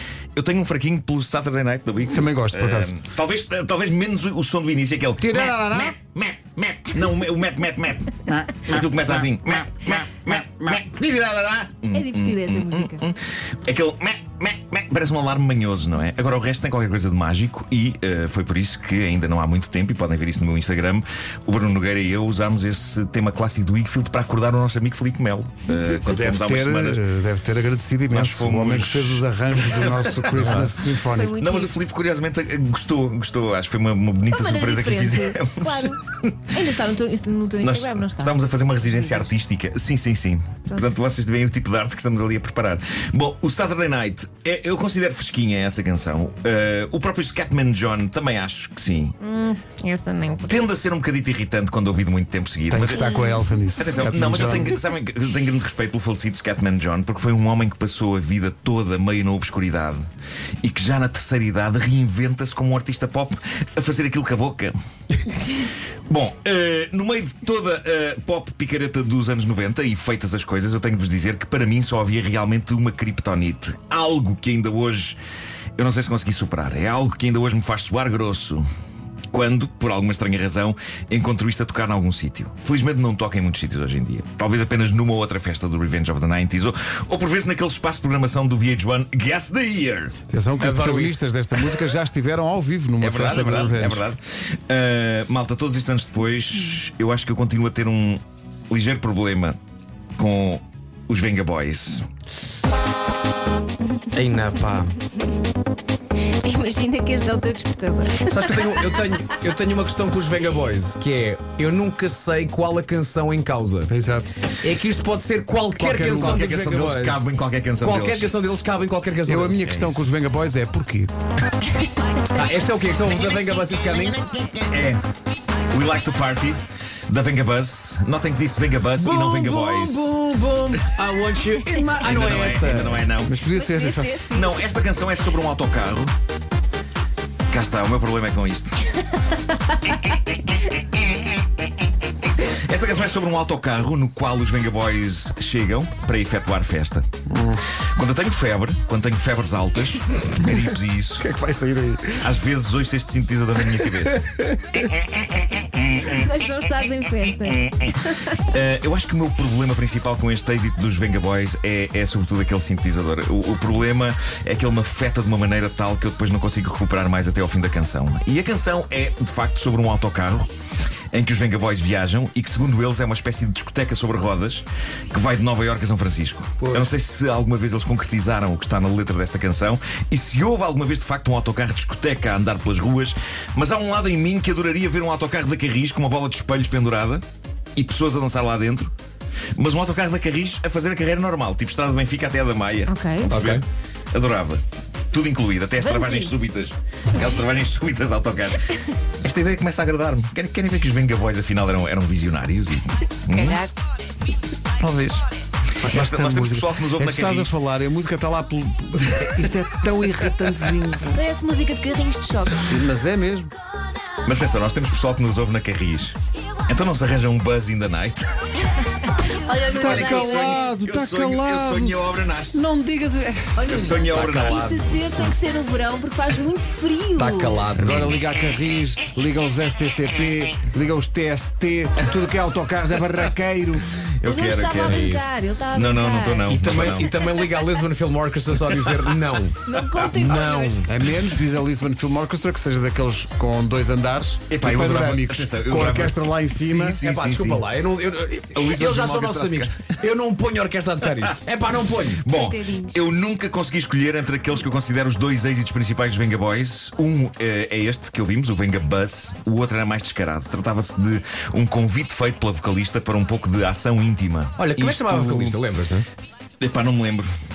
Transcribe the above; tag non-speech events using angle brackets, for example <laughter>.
eu tenho um fraquinho pelo Saturday Night da Wakefield. Também gosto, por acaso. Ah, talvez, ah, talvez menos o, o som do início, aquele. Tirararará. Map, map, map. Não, o map, o map, map, map. Aquilo começa assim. Map, map, map, map. Tirararará. É divertida Hum, essa música. Aquele meh, meh, meh, parece um alarme manhoso, não é? Agora o resto tem qualquer coisa de mágico e eh, foi por isso que ainda não há muito tempo, e podem ver isso no meu Instagram, o Bruno Nogueira e eu usámos esse tema clássico do Wigfield para acordar o nosso amigo Filipe Melo. Eh, quando Deve fomos há umas ter, semanas. eh, deve ter agradecido imenso fomos- o homem que fez os arranjos do <laughs> nosso Christmas Foi Sinfónico. muito Não, mas o giro. Filipe, curiosamente, eh, gostou, gostou. Acho que foi uma, uma bonita Uma maneira surpresa que lhe diferente. <laughs> fizemos. Claro. Ainda está no teu, no teu Nós Instagram, não está? estávamos a fazer uma residência artística. Sim, sim, sim. Portanto, vocês veem o tipo de arte que estamos ali a preparar. Bom, o Saturday Night, é- eu considero fresquinha essa canção. Eh, o próprio Scatman John também acho que sim. Essa nem o Tende a ser um bocadito irritante quando ouvido muito tempo seguido. Tem Mas- que estar com a Elsa nisso. Atenção, Captain não, mas eu John. tenho, sabem que eu tenho grande respeito pelo falecido Scatman John, porque foi um homem que passou a vida toda meio na obscuridade e que já na terceira idade reinventa-se como um artista pop a fazer aquilo com a boca. Bom, eh, no meio de toda a pop picareta dos anos 90 e feitas as coisas, eu tenho de vos dizer que para mim só havia realmente uma criptonite. Algo que ainda hoje eu não sei se consegui superar. É algo que ainda hoje me faz soar grosso. Quando, por alguma estranha razão, encontro isto a tocar em algum sítio. Felizmente não toca em muitos sítios hoje em dia. Talvez apenas numa ou outra festa do Revenge of the 90s ou, ou por vezes naquele espaço de programação do VH1 Guess the Year. Atenção que os Adoro protagonistas desta música já estiveram ao vivo numa É verdade, é festa verdade, de é eventos. verdade. Ah, malta, todos estes anos depois, eu acho que eu continuo a ter um ligeiro problema com os Venga Boys. Ainda pá. Imagina que este é o <laughs> teu despertador. Sabes que eu tenho, eu, tenho, eu tenho uma questão com os Venga Boys, que é eu nunca sei qual a canção em causa. Exato. É que isto pode ser qualquer, Qualquer- canção Qualquer dos canção Venga deles Boys. cabe em qualquer canção qualquer deles. canção deles cabe em qualquer canção Eu, a deles. minha questão com os Venga Boys é porquê? Ah, este é o quê? Este é o da Venga Boys is Coming? É We Like to Party, da Venga Buzz. Notem que disse Venga Buzz e não Venga Boys. Boom, boom, boom. I want you in my... Ah, Ainda não é é, esta. ainda não é, não. Mas podia ser. <laughs> Podia ser, exato. sim. Não, esta canção é sobre um autocarro. Cá está, o meu problema é com isto. Esta canção é sobre um autocarro no qual os Venga Boys chegam para efetuar festa. Quando eu tenho febre, quando tenho febres altas, <laughs> gripes e isso, O que é que vai sair aí? às vezes ouço este sintetizador na minha cabeça. Mas não estás em festa. Uh, eu acho que o meu problema principal com este êxito dos Venga Boys é, é sobretudo aquele sintetizador. O, o problema é que ele me afeta de uma maneira tal que eu depois não consigo recuperar mais até ao fim da canção. E a canção é, de facto, sobre um autocarro. Em que os Venga Boys viajam e que, segundo eles, é uma espécie de discoteca sobre rodas que vai de Nova Iorque a São Francisco. Eu não sei se alguma vez eles concretizaram o que está na letra desta canção e se houve alguma vez, de facto, um autocarro de discoteca a andar pelas ruas, mas há um lado em mim que adoraria ver um autocarro da Carris com uma bola de espelhos pendurada e pessoas a dançar lá dentro, mas um autocarro da Carris a fazer a carreira normal, tipo estrada de Benfica até a da Maia. Ok. Perceber? Adorava. Tudo incluído, até as Vamos travagens isso. súbitas. Aquelas travagens súbitas de autocarro. Esta ideia começa a agradar-me. Querem, querem ver que os Venga Boys afinal eram, eram visionários? E, hum, Se calhar. talvez. Nós, nós Esta temos música- pessoal que nos é ouve que na estás a Carris. falar, a música está lá pelo. <laughs> Isto é tão irritantezinho. Parece música de carrinhos de choque. Mas é mesmo. Mas atenção, nós temos pessoal que nos ouve na Carris. Então não se arranja um buzz in the night. Olha, não Tá é Eu sonho- calado, eu tá sonho- Eu calado. sonho e a obra nasce. Não digas. é Eu sonho e a obra nasce. Isto ser tem que ser no verão porque faz muito frio. Tá Está calado. Agora liga a Carris, liga os STCP, liga os TST, tudo que é autocarros é barraqueiro. Eu Mas quero, ele eu estava quero. a brincar, ele estava a Não, não, não brincar. estou não. E não tô, também, não. e também liga à Lisbon Film Orchestra só a dizer não. Não contem Não. connosco. A menos, diz a Lisbon Film Orchestra, que seja daqueles com dois andares Epá, eu adorava- panorâmicos, atenção, eu com a adorava- orquestra lá em cima. Sim, É pá, desculpa sim. lá. Eu não, eu- eu- Lisbon eles Film já são Orchestra nossos a amigos. Eu não ponho a orquestra a tocar isto. É pá, não ponho. Bom, Coitadinhos. eu nunca consegui escolher entre aqueles que eu considero os dois êxitos principais dos Venga Boys. Um eh, é este que ouvimos, o Venga Bus. O outro era mais descarado. Tratava-se de um convite feito pela vocalista para um pouco de ação íntima. Olha, como é que Isto- chamava a vocalista? Lembras-te? Epá, não me lembro.